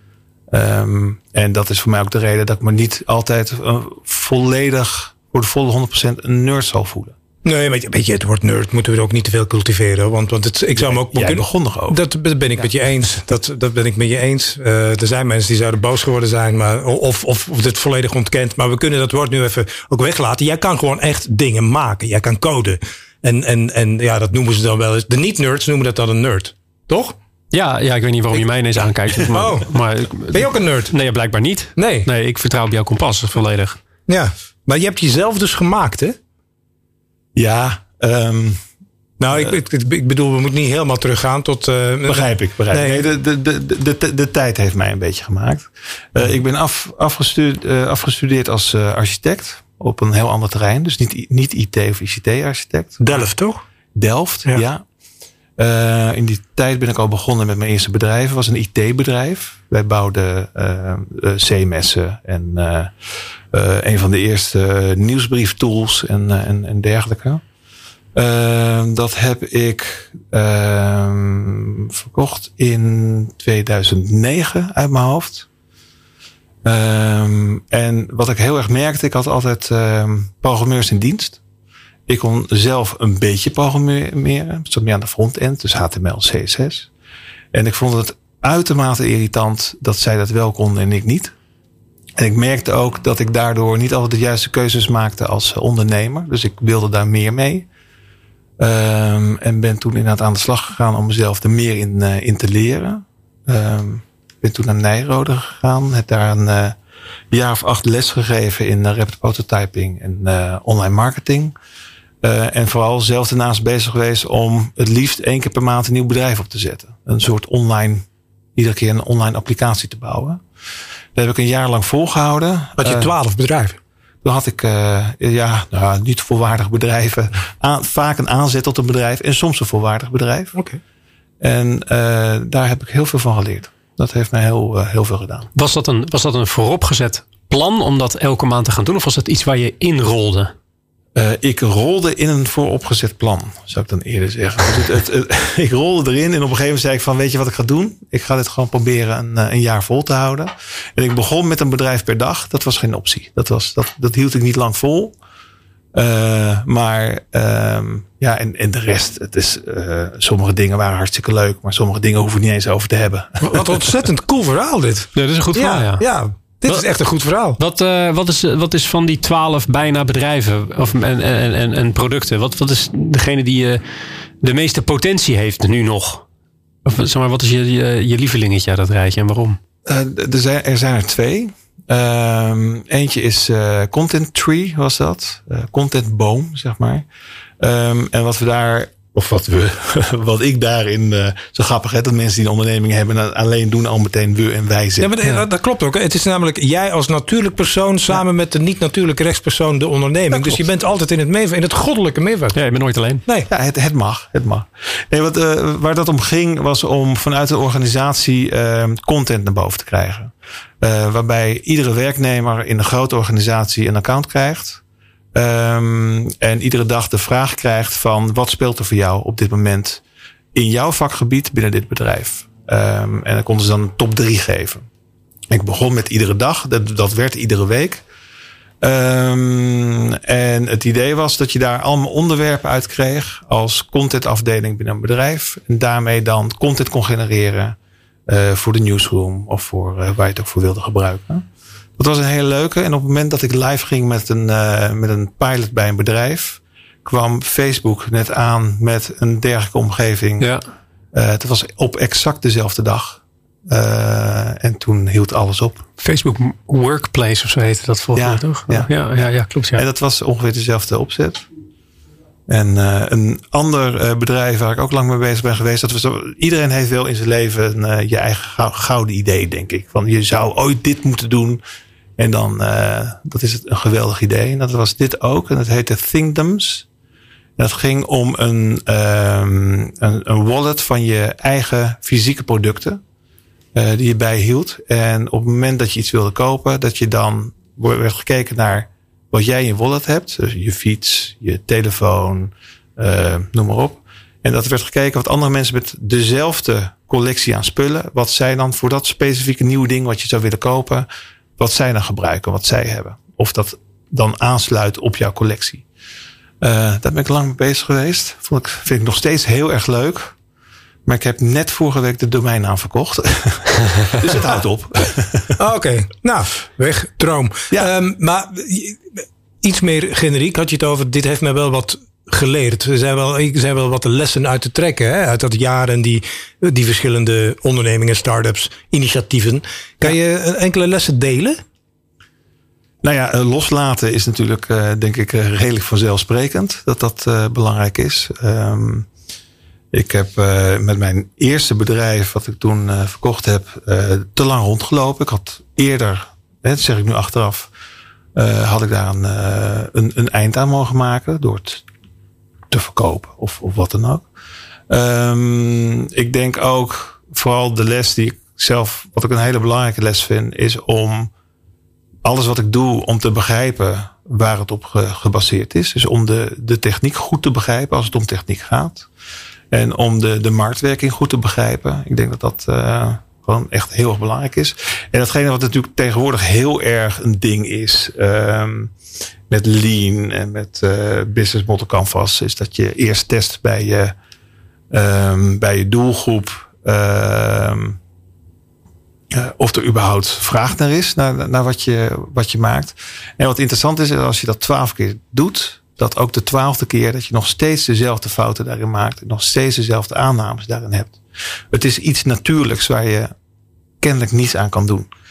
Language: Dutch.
Um, en dat is voor mij ook de reden dat ik me niet altijd volledig voor de volle 100% een nerd zal voelen. Nee, maar weet je, het woord nerd moeten we er ook niet te veel cultiveren. Want, want het, ik zou hem ook... Jij kunnen- begon nog over. Dat ben ik met je eens. Dat, dat ben ik met je eens. Eh, er zijn mensen die zouden boos geworden zijn. Maar, of, of, of dit volledig ontkent. Maar we kunnen dat woord nu even ook weglaten. Jij kan gewoon echt dingen maken. Jij kan code. En, en, en ja, dat noemen ze dan wel eens. De niet-nerds noemen dat dan een nerd. Toch? Ja, ja, ik weet niet waarom je mij ineens aankijkt. Maar, Oh. maar, Ben je ook een nerd? Nee, blijkbaar niet. Nee. Nee, ik vertrouw op jouw kompas volledig. Ja. Maar je hebt jezelf dus gemaakt, hè? Ja, ehm, Nou, ik, ik, ik bedoel, we moeten niet helemaal teruggaan tot... eh, begrijp ik. Begrijp. ik. Nee. Nee, de, de, de, de, de tijd heeft mij een beetje gemaakt. Eh, ik ben af, afgestudeerd, eh, afgestudeerd als architect op een heel ander terrein. Dus niet, niet IT of ICT-architect. Delft, toch? Delft, Ja. ja. Eh, in die tijd ben ik al begonnen met mijn eerste bedrijf. Het was een IT-bedrijf. Wij bouwden eh, eh, CMS'en en een van de eerste nieuwsbrieftools en, en, en dergelijke. Eh, dat heb ik ehm, verkocht in 2009 uit mijn hoofd. Ehm, en wat ik heel erg merkte, ik had altijd ehm, programmeurs in dienst. Ik kon zelf een beetje programmeren. Zat meer aan de frontend, dus HTML, CSS. En ik vond het uitermate irritant dat zij dat wel konden en ik niet. En ik merkte ook dat ik daardoor niet altijd de juiste keuzes maakte als ondernemer. Dus ik wilde daar meer mee. Ehm, en ben toen inderdaad aan de slag gegaan om mezelf er meer in, eh, in te leren. Ehm ben toen naar Nijrode gegaan. Heb daar een eh, jaar of acht les gegeven in rapid prototyping en eh, online marketing. Eh, en vooral zelf daarnaast bezig geweest om het liefst één keer per maand een nieuw bedrijf op te zetten. Een soort online, iedere keer een online applicatie te bouwen. Dat heb ik een jaar lang volgehouden. Had je Eh, twaalf bedrijven? toen had ik eh, ja, nou, niet volwaardig bedrijven. Aan, vaak een aanzet tot een bedrijf en soms een volwaardig bedrijf. Oké. En eh, daar heb ik heel veel van geleerd. Dat heeft mij heel, heel veel gedaan. Was dat, een, was dat een vooropgezet plan om dat elke maand te gaan doen? Of was dat iets waar je in Eh, ik rolde in een vooropgezet plan, zou ik dan eerder zeggen. Dus het, het, het- ik rolde erin en op een gegeven moment zei ik van, weet je wat ik ga doen? Ik ga dit gewoon proberen een, eh, een jaar vol te houden. En ik begon met een bedrijf per dag. Dat was geen optie. Dat, was, dat, dat hield ik niet lang vol. Eh, maar ehm, ja, en, en de rest, het is, eh, sommige dingen waren hartstikke leuk, maar sommige dingen hoeven we niet eens over te hebben. Wat ontzettend cool verhaal dit. Ja, dat is een goed verhaal, ja. ja. Dit Wat- is echt een goed verhaal. Wat, eh, wat, is, wat is van die twaalf bijna bedrijven of, en, en, en, en producten? Wat, wat is degene die eh, de meeste potentie heeft nu nog? Of zeg maar, wat is je, je, je lievelingetje uit dat rijtje en waarom? Eh, er, zijn, er zijn er twee. Ehm, eentje is eh, Content Tree, was dat. Eh content Boom, zeg maar. Ehm, en wat we daar, of wat we, wat ik daarin, eh, zo grappig hè, dat mensen die een onderneming hebben en alleen doen al meteen we en wij Ja, zeggen. maar dat, dat klopt ook. hè. Het is namelijk jij als natuurlijk persoon samen met de niet-natuurlijke rechtspersoon de onderneming. Dus je bent altijd in het, in het goddelijke meevaart. Ja, je bent nooit alleen. Nee. Ja, het, het mag. Het mag. Nee, wat, eh, waar dat om ging, was om vanuit de organisatie eh, content naar boven te krijgen. Eh, waarbij iedere werknemer in een grote organisatie een account krijgt. Ehm, en iedere dag de vraag krijgt van wat speelt er voor jou op dit moment in jouw vakgebied binnen dit bedrijf. Ehm, en dan konden ze dan een top drie geven. Ik begon met iedere dag, dat, dat werd iedere week. Ehm, en het idee was dat je daar allemaal onderwerpen uit kreeg als contentafdeling binnen een bedrijf. En daarmee dan content kon genereren eh, voor de newsroom of voor eh, waar je het ook voor wilde gebruiken. Dat was een hele leuke. En op het moment dat ik live ging met een, eh, met een pilot bij een bedrijf, kwam Facebook net aan met een dergelijke omgeving. Ja. Eh, het was op exact dezelfde dag. Eh, en toen hield alles op. Facebook Workplace of zo heette dat volgens Ja, mij toch? ja. ja, ja, ja, klopt. Ja. En dat was ongeveer dezelfde opzet. En een ander bedrijf waar ik ook lang mee bezig ben geweest. Dat was, iedereen heeft wel in zijn leven je eigen gou- gouden idee, denk ik. Van je zou ooit dit moeten doen. En dan, eh, dat is een geweldig idee. En dat was dit ook. En dat heette Thinkdoms. En dat ging om een, ehm, een, een wallet van je eigen fysieke producten. eh, die je bijhield. En op het moment dat je iets wilde kopen, dat je dan werd gekeken naar wat jij in je wallet hebt. Dus je fiets, je telefoon, eh, noem maar op. En dat werd gekeken wat andere mensen met dezelfde collectie aan spullen. Wat zij dan voor dat specifieke nieuwe ding wat je zou willen kopen. Wat zij dan gebruiken, wat zij hebben. Of dat dan aansluit op jouw collectie. daar ben ik lang mee bezig geweest. Vond ik, vind ik nog steeds heel erg leuk. Maar ik heb net vorige week de domeinnaam verkocht. dus het houdt op. Oké, nou, weg, droom. Ja. Um, maar iets meer generiek had je het over. Dit heeft mij wel wat geleerd. Er zijn wel, er zijn wel wat lessen uit te trekken hè? uit dat jaar en die, die verschillende ondernemingen, start-ups, initiatieven. Kan je enkele lessen delen? Nou ja, eh, loslaten is natuurlijk, uh, denk ik, redelijk vanzelfsprekend dat dat belangrijk is. Um, ik heb met mijn eerste bedrijf, wat ik toen verkocht heb, te lang rondgelopen. Ik had eerder, dat zeg ik nu achteraf, had ik daar een, een, een, eind aan mogen maken door het te verkopen of, of wat dan ook. Um, ik denk ook vooral de les die ik zelf, wat ik een hele belangrijke les vind, is om alles wat ik doe om te begrijpen waar het op gebaseerd is. Dus om de, de techniek goed te begrijpen als het om techniek gaat. En om de, de marktwerking goed te begrijpen. Ik denk dat dat uh, gewoon echt heel erg belangrijk is. En datgene wat natuurlijk tegenwoordig heel erg een ding is. Um, met Lean en met uh, Business Model Canvas. Is dat je eerst test bij je, um, bij je doelgroep. Um, uh, of er überhaupt vraag naar is, naar, naar wat, je, wat je maakt. En wat interessant is, is als je dat twaalf keer doet, dat ook de twaalfde keer dat je nog steeds dezelfde fouten daarin maakt. En nog steeds dezelfde aannames daarin hebt. Het is iets natuurlijks waar je kennelijk niets aan kan doen.